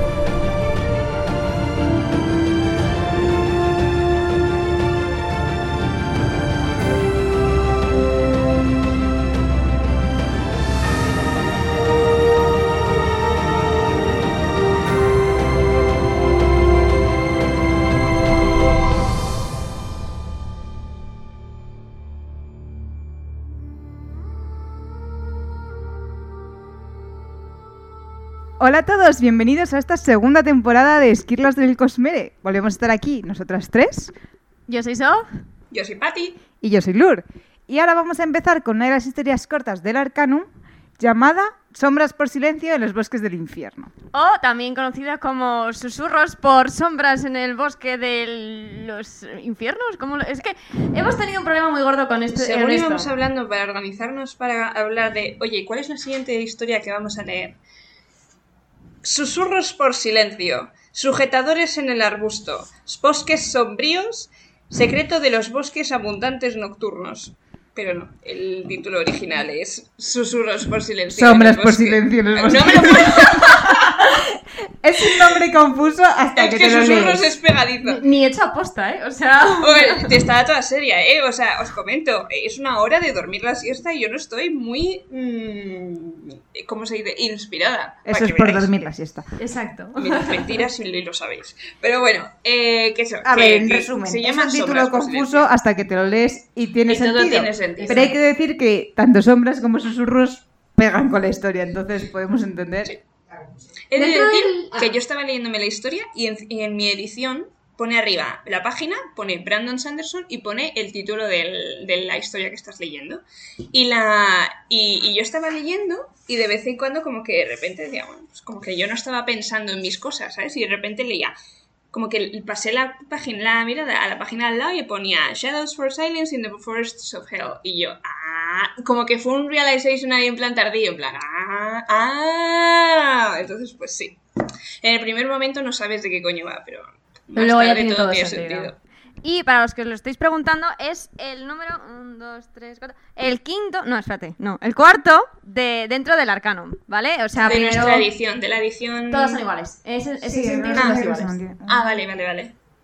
Hola a todos, bienvenidos a esta segunda temporada de Esquirlas del Cosmere. Volvemos a estar aquí, nosotras tres, Yo soy Sof. Yo soy Patty. y yo soy Lur. Y ahora vamos a empezar con una de las historias cortas del Arcanum, llamada Sombras por Silencio en los Bosques del Infierno. O también conocida como Susurros por Sombras en el Bosque de los Infiernos. ¿Cómo lo- Es que hemos tenido un problema muy gordo con esto. en Según esto. íbamos hablando para organizarnos para hablar de, oye, ¿cuál es la siguiente historia que vamos a leer? Susurros por silencio, sujetadores en el arbusto, bosques sombríos, secreto de los bosques abundantes nocturnos. Pero no, el título original es Susurros por silencio. Sombras en el por bosque. silencio en el No bosque. me lo puedo- Es un nombre confuso hasta es que que te lo Susurros es lees. pegadizo. Ni, ni hecha aposta, ¿eh? O sea. Oye, te estaba toda seria, ¿eh? O sea, os comento, es una hora de dormir la siesta y yo no estoy muy. mm, ¿Cómo se dice? Inspirada. para Eso que es por veáis. dormir la siesta. Exacto. Mira, mentiras y lo sabéis. Pero bueno, eh, que eso. A que- ver, en que resumen, se es llama un título Sombras por confuso silencio. hasta que te lo lees y tiene Y todo sentido. tiene sentido. Pero hay que decir que tanto sombras como susurros pegan con la historia, entonces podemos entender. Sí. He de Dentro decir del- Ah. que yo estaba leyéndome la historia y en, y en mi edición pone arriba la página, pone Brandon Sanderson y pone el título del- de la historia que estás leyendo. Y, la, y, y yo estaba leyendo y de vez en cuando como que de repente decía, bueno, pues como que yo no estaba pensando en mis cosas, ¿sabes? Y de repente leía, como que pasé la página, la mirada a la página al lado y ponía Shadows for Silence in the Forests of Hell. Y yo, ah, como que fue un realization ahí en plan tardío, en plan, ah, ah. Entonces, pues sí. En el primer momento no sabes de qué coño va, pero. más Luego ya tarde tiene todo sentido. Y para los que os lo estáis preguntando, es el número 1, 2, 3, 4. El quinto. No, espérate. No, el cuarto de dentro del Arcanum, ¿vale? O sea, de primero. nuestra edición, de la edición. Todas son iguales. Ese, ese Sí, sentido no, son no, todas no, iguales. no, no. Ah, vale, vale, vale.